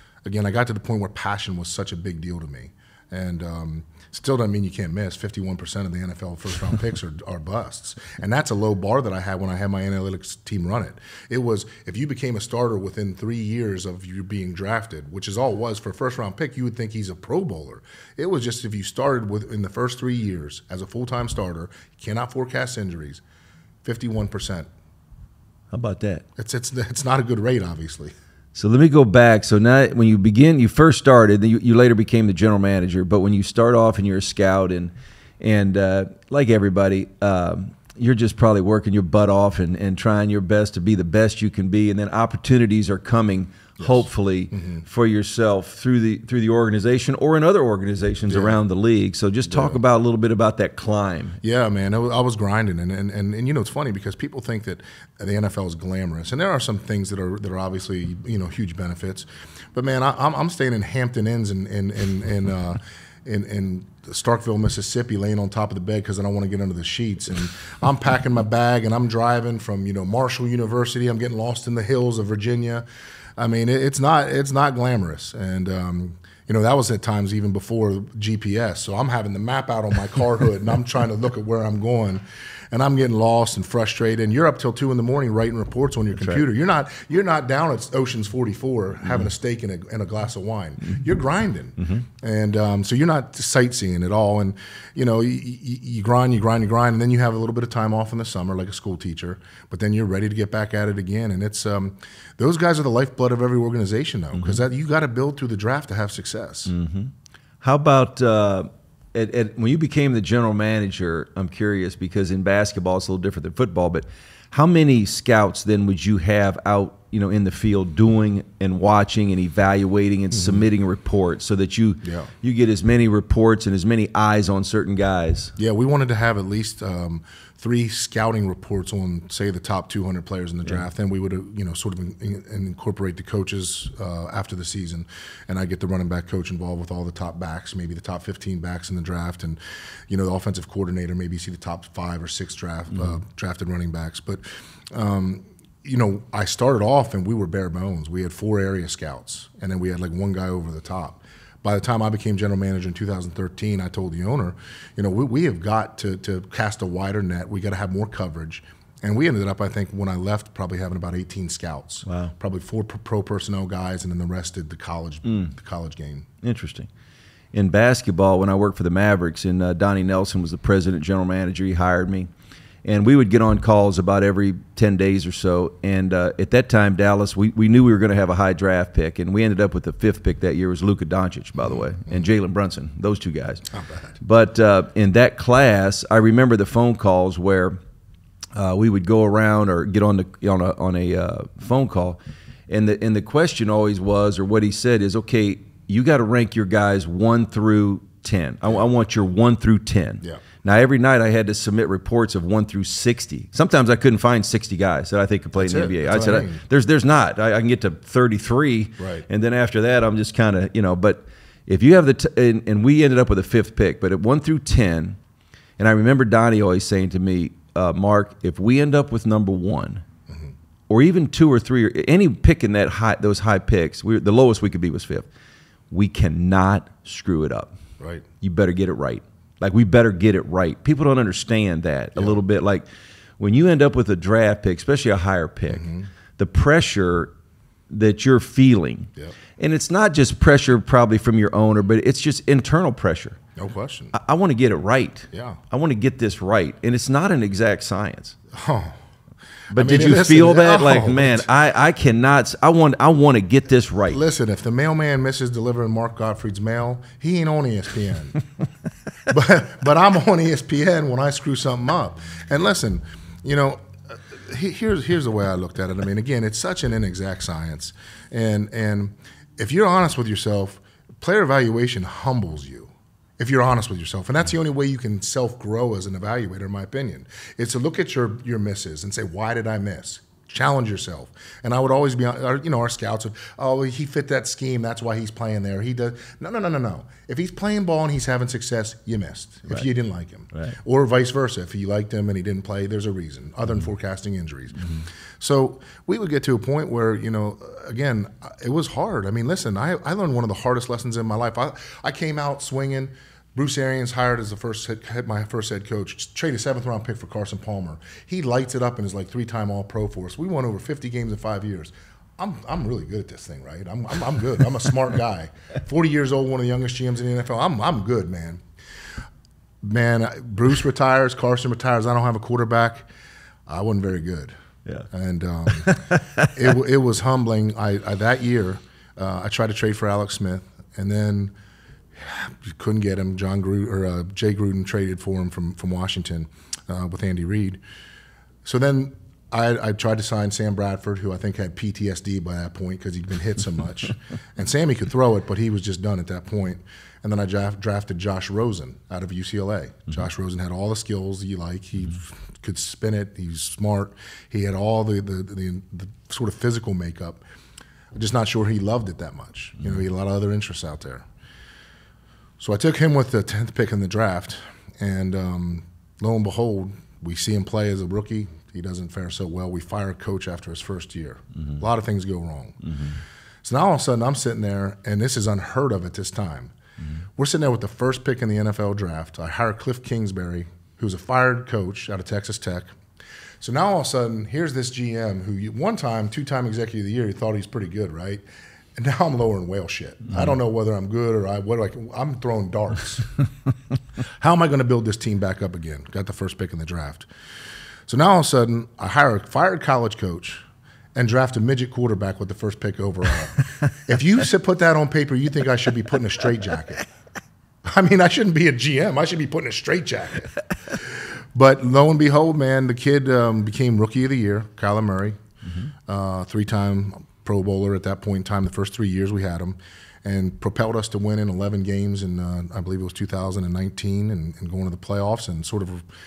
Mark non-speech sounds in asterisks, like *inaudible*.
Again, I got to the point where passion was such a big deal to me, and um, still doesn't mean you can't miss. Fifty-one percent of the NFL first-round picks are, are busts, and that's a low bar that I had when I had my analytics team run it. It was if you became a starter within three years of you being drafted, which is all it was for a first-round pick, you would think he's a Pro Bowler. It was just if you started within the first three years as a full-time starter, you cannot forecast injuries. Fifty-one percent. How about that? It's it's it's not a good rate, obviously. So let me go back. So now, when you begin, you first started, you, you later became the general manager. But when you start off and you're a scout, and and uh, like everybody, um, you're just probably working your butt off and, and trying your best to be the best you can be, and then opportunities are coming, hopefully, for yourself through the through the organization or in other organizations around the league. So just talk about a little bit about that climb. Yeah, man, I was, grinding, and, and, and, and you know it's funny because people think that the NFL is glamorous, and there are some things that are that are obviously you know huge benefits, but man, I, I'm, I'm staying in Hampton Inns in in in in, uh, in, in Starkville, Mississippi, laying on top of the bed because I don't want to get under the sheets, and I'm packing my bag and I'm driving from you know Marshall University. I'm getting lost in the hills of Virginia. I mean, it, it's not it's not glamorous, and um, you know that was at times even before GPS. So I'm having the map out on my car hood, and I'm trying to look at where I'm going, and I'm getting lost and frustrated. And you're up till two in the morning writing reports on your computer. You're not you're not down at Ocean's 44 having a steak and a, and a glass of wine. You're grinding, and um, so you're not sightseeing at all. And you know you, you, you grind, you grind, you grind, and then you have a little bit of time off in the summer, like a school teacher. But then you're ready to get back at it again. And it's um, those guys are the lifeblood of every organization, though, because you got to build through the draft to have success. How about uh, at, at, when you became the general manager? I'm curious because in basketball it's a little different than football. But how many scouts then would you have out, you know, in the field doing and watching and evaluating and submitting reports so that you Yeah. you get as many reports and as many eyes on certain guys? Yeah, we wanted to have at least um, three scouting reports on, say, the top 200 players in the draft. Then we would, uh, you know, sort of in, in, incorporate the coaches uh, after the season, and I get the running back coach involved with all the top backs, maybe the top 15 backs in the draft, and you know, the offensive coordinator maybe see the top five or six draft uh, drafted running backs. But um, you know, I started off and we were bare bones. We had four area scouts, and then we had like one guy over the top. By the time I became general manager in 2013, I told the owner, you know, we, we have got to, to cast a wider net. We got to have more coverage. And we ended up, I think, when I left, probably having about 18 scouts. Wow. Probably four pro- personnel guys, and then the rest did the college, Mm. the college game. Interesting. In basketball, when I worked for the Mavericks, and uh, Donnie Nelson was the president, general manager, he hired me, and we would get on calls about every ten days or so. And uh, at that time, Dallas, we, we knew we were going to have a high draft pick, and we ended up with the fifth pick that year was Luka Doncic, by the way, and Jalen Brunson, those two guys. But uh, in that class, I remember the phone calls where uh, we would go around or get on the on a on a uh, phone call, and the and the question always was, or what he said is, okay, you got to rank your guys one through ten. I, I want your one through ten. Yeah. Now every night I had to submit reports of one through sixty. Sometimes I couldn't find sixty guys that I think could play in the it. NBA. That's I said, I mean. "There's there's not. I, I can get to thirty three, Right. and then after that I'm just kind of you know. But if you have the t- and, and we ended up with a fifth pick, but at one through ten, and I remember Donnie always saying to me, uh, Mark, if we end up with number one, or even two or three, or any pick in that high, those high picks, we, the lowest we could be was fifth. We cannot screw it up. Right. You better get it right. Like we better get it right. People don't understand that a little bit. Like when you end up with a draft pick, especially a higher pick, Mm-hmm. the pressure that you're feeling. Yep. And it's not just pressure probably from your owner, but it's just internal pressure. No question. I, I want to get it right. Yeah. I want to get this right. And it's not an exact science. Oh, But I mean, did you listen, feel that? oh, like, man, I, I cannot I want I want to get this right. Listen, if the mailman misses delivering Mark Gottfried's mail, he ain't on ESPN. *laughs* *laughs* but but I'm on ESPN when I screw something up. And listen, you know, here's here's the way I looked at it. I mean, again, it's such an inexact science, and and if you're honest with yourself, player evaluation humbles you. If you're honest with yourself, and that's the only way you can self grow as an evaluator, in my opinion, is to look at your your misses and say, why did I miss? Challenge yourself. And I would always be, you know, our scouts would, oh, he fit that scheme. That's why he's playing there. He does. No, no, no, no, no. If he's playing ball and he's having success, you missed. If you didn't like him, Right. or vice versa. If you liked him and he didn't play, there's a reason other than mm-hmm. forecasting injuries. Mm-hmm. So we would get to a point where, you know, again, it was hard. I mean, listen, I, I learned one of the hardest lessons in my life. I, I came out swinging. Bruce Arians hired as the first head, head- my first head coach. Traded seventh round pick for Carson Palmer. He lights it up and is like three time All Pro for us. We won over 50 games in five years. I'm, I'm really good at this thing, right? I'm, I'm, I'm good. I'm a smart *laughs* guy. 40 years old, one of the youngest GMs in the NFL. I'm, I'm good, man man, Bruce retires, Carson retires. I don't have a quarterback. I wasn't very good. Yeah. and um, *laughs* it, it was humbling. I, I that year, uh, I tried to trade for Alex Smith, and then couldn't get him. Jon Gruden or uh, Jay Gruden traded for him from from Washington uh, with Andy Reid. So then I, I tried to sign Sam Bradford, who I think had PTSD by that point because he'd been hit so much. *laughs* and Sammy could throw it, but he was just done at that point. And then I draft, drafted Josh Rosen out of UCLA. Josh Rosen had all the skills you like. He could spin it. He's smart. He had all the, the, the, the sort of physical makeup. I'm just not sure he loved it that much. You know, he had a lot of other interests out there. So I took him with the 10th pick in the draft, and um, lo and behold, we see him play as a rookie. He doesn't fare so well. We fire a coach after his first year. Mm-hmm. A lot of things go wrong. Mm-hmm. So now all of a sudden I'm sitting there, and this is unheard of at this time. Mm-hmm. We're sitting there with the first pick in the NFL draft. I hire Cliff Kingsbury, who's a fired coach out of Texas Tech. So now all of a sudden, here's this GM who one time, two time executive of the year, he thought he's pretty good, right? And now I'm lowering whale shit. I don't know whether I'm good or I what do I can- I'm throwing darts. *laughs* How am I going to build this team back up again? Got the first pick in the draft. So now all of a sudden, I hire a fired college coach and draft a midget quarterback with the first pick overall. *laughs* if you put that on paper, you think I should be putting a straight jacket. *laughs* I mean, I shouldn't be a GM. I should be putting a straight jacket. But lo and behold, man, the kid um, became rookie of the year, Kyler Murray, uh, three-time Pro Bowler at that point in time. The first three years we had him, and propelled us to win in 11 games in uh, I believe it was 2019, and, and going to the playoffs, and sort of,